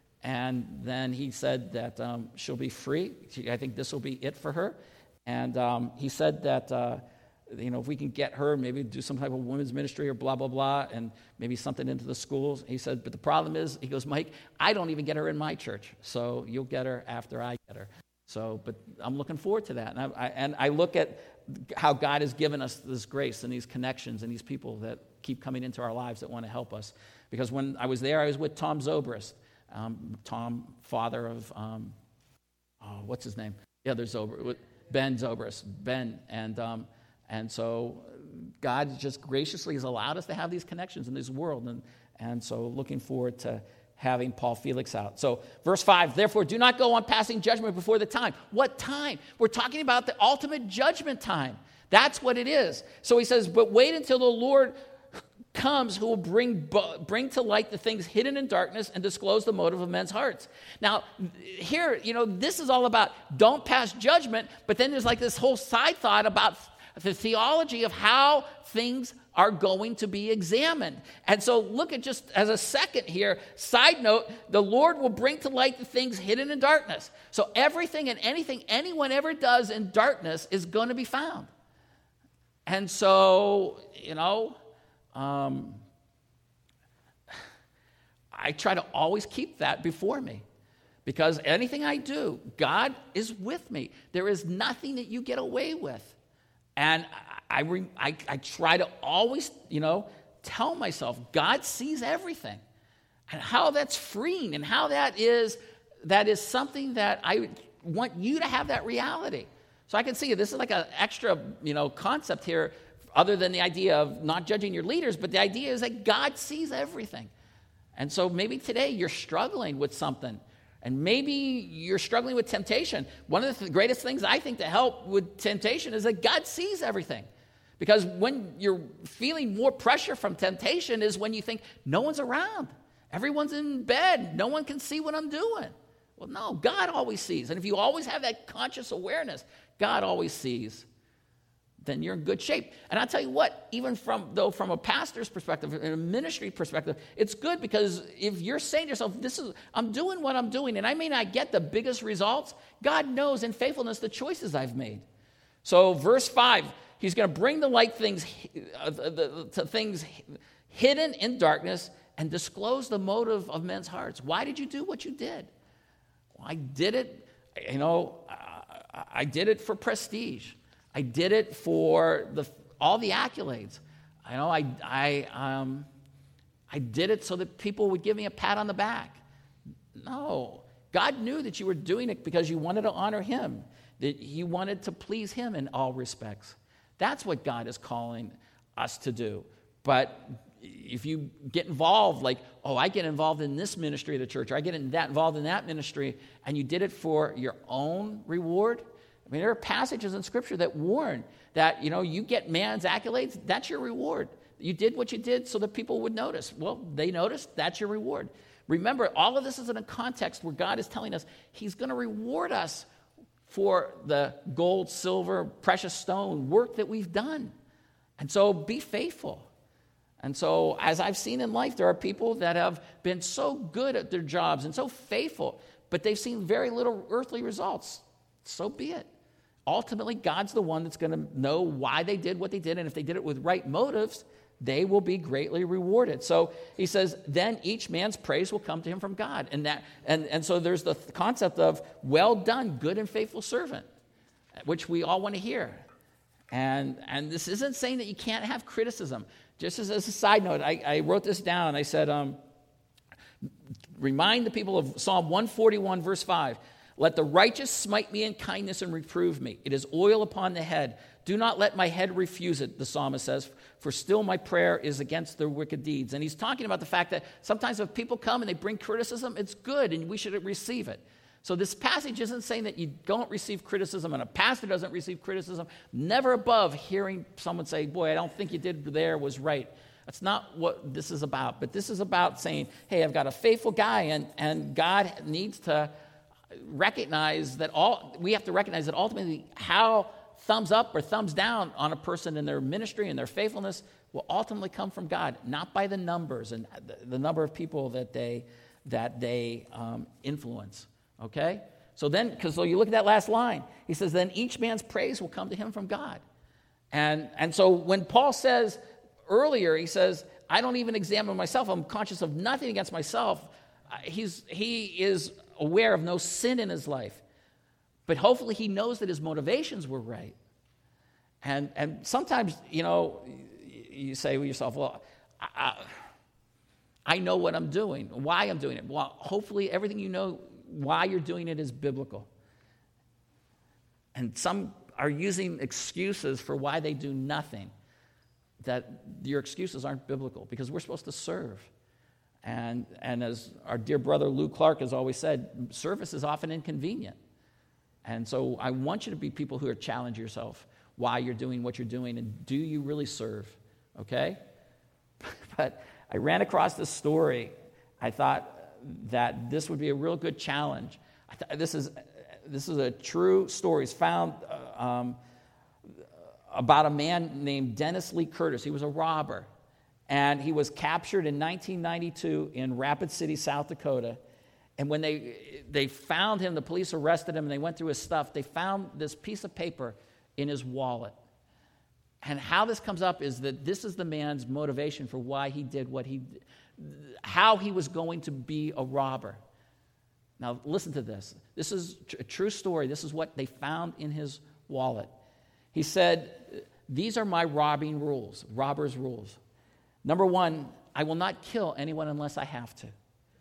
And then he said that um, she'll be free. I think this will be it for her. And um, he said that, uh, you know, if we can get her, maybe do some type of women's ministry or blah, blah, blah, and maybe something into the schools. He said, but the problem is, he goes, Mike, I don't even get her in my church. So you'll get her after I get her. So, but I'm looking forward to that. And I, I, and I look at how God has given us this grace and these connections and these people that keep coming into our lives that want to help us. Because when I was there, I was with Tom Zobrist. Um, Tom, father of, um, oh, what's his name? Yeah, there's Ben Zobrist, Ben. And, um, and so God just graciously has allowed us to have these connections in this world. And, and so looking forward to having Paul Felix out. So, verse 5, therefore, do not go on passing judgment before the time. What time? We're talking about the ultimate judgment time. That's what it is. So he says, but wait until the Lord comes who will bring, bring to light the things hidden in darkness and disclose the motive of men's hearts. Now, here, you know, this is all about don't pass judgment, but then there's like this whole side thought about the theology of how things are going to be examined. And so, look at just as a second here, side note, the Lord will bring to light the things hidden in darkness. So, everything and anything anyone ever does in darkness is going to be found. And so, you know, um, I try to always keep that before me because anything I do, God is with me. There is nothing that you get away with. And I, I, I, try to always, you know, tell myself God sees everything and how that's freeing and how that is that is something that I want you to have that reality. So I can see this is like an extra, you know, concept here other than the idea of not judging your leaders, but the idea is that God sees everything. And so maybe today you're struggling with something, and maybe you're struggling with temptation. One of the th- greatest things I think to help with temptation is that God sees everything. Because when you're feeling more pressure from temptation, is when you think, no one's around. Everyone's in bed. No one can see what I'm doing. Well, no, God always sees. And if you always have that conscious awareness, God always sees then you're in good shape. And I'll tell you what, even from though from a pastor's perspective, in a ministry perspective, it's good because if you're saying to yourself, This is I'm doing what I'm doing, and I may not get the biggest results, God knows in faithfulness the choices I've made. So verse 5, he's going to bring the light things uh, to things hidden in darkness and disclose the motive of men's hearts. Why did you do what you did? Well, I did it, you know, I did it for prestige. I did it for the, all the accolades. I know I, I, um, I did it so that people would give me a pat on the back. No. God knew that you were doing it because you wanted to honor Him, that you wanted to please Him in all respects. That's what God is calling us to do. But if you get involved, like, oh, I get involved in this ministry of the church, or I get in that, involved in that ministry, and you did it for your own reward, I mean, there are passages in Scripture that warn that, you know, you get man's accolades, that's your reward. You did what you did so that people would notice. Well, they noticed, that's your reward. Remember, all of this is in a context where God is telling us He's going to reward us for the gold, silver, precious stone work that we've done. And so be faithful. And so, as I've seen in life, there are people that have been so good at their jobs and so faithful, but they've seen very little earthly results. So be it. Ultimately, God's the one that's going to know why they did what they did. And if they did it with right motives, they will be greatly rewarded. So he says, then each man's praise will come to him from God. And, that, and, and so there's the concept of well done, good and faithful servant, which we all want to hear. And, and this isn't saying that you can't have criticism. Just as, as a side note, I, I wrote this down. I said, um, remind the people of Psalm 141, verse 5. Let the righteous smite me in kindness and reprove me. It is oil upon the head. Do not let my head refuse it, the psalmist says, for still my prayer is against their wicked deeds. And he's talking about the fact that sometimes if people come and they bring criticism, it's good and we should receive it. So this passage isn't saying that you don't receive criticism and a pastor doesn't receive criticism. Never above hearing someone say, Boy, I don't think you did there was right. That's not what this is about. But this is about saying, Hey, I've got a faithful guy, and, and God needs to recognize that all, we have to recognize that ultimately how thumbs up or thumbs down on a person in their ministry and their faithfulness will ultimately come from God, not by the numbers and the number of people that they, that they um, influence. Okay? So then, because so you look at that last line, he says, then each man's praise will come to him from God. And, and so when Paul says earlier, he says, I don't even examine myself, I'm conscious of nothing against myself. He's, he is aware of no sin in his life. But hopefully he knows that his motivations were right. And, and sometimes, you know, you say to yourself, well, I, I know what I'm doing, why I'm doing it. Well, hopefully everything you know why you're doing it is biblical. And some are using excuses for why they do nothing, that your excuses aren't biblical because we're supposed to serve. And, and as our dear brother Lou Clark has always said, service is often inconvenient. And so I want you to be people who are challenge yourself why you're doing what you're doing and do you really serve? Okay? but I ran across this story. I thought that this would be a real good challenge. This is, this is a true story. It's found uh, um, about a man named Dennis Lee Curtis. He was a robber, and he was captured in 1992 in Rapid City, South Dakota. And when they, they found him, the police arrested him and they went through his stuff. They found this piece of paper in his wallet. And how this comes up is that this is the man's motivation for why he did what he how he was going to be a robber. Now, listen to this. This is a true story. This is what they found in his wallet. He said, These are my robbing rules, robber's rules. Number one, I will not kill anyone unless I have to.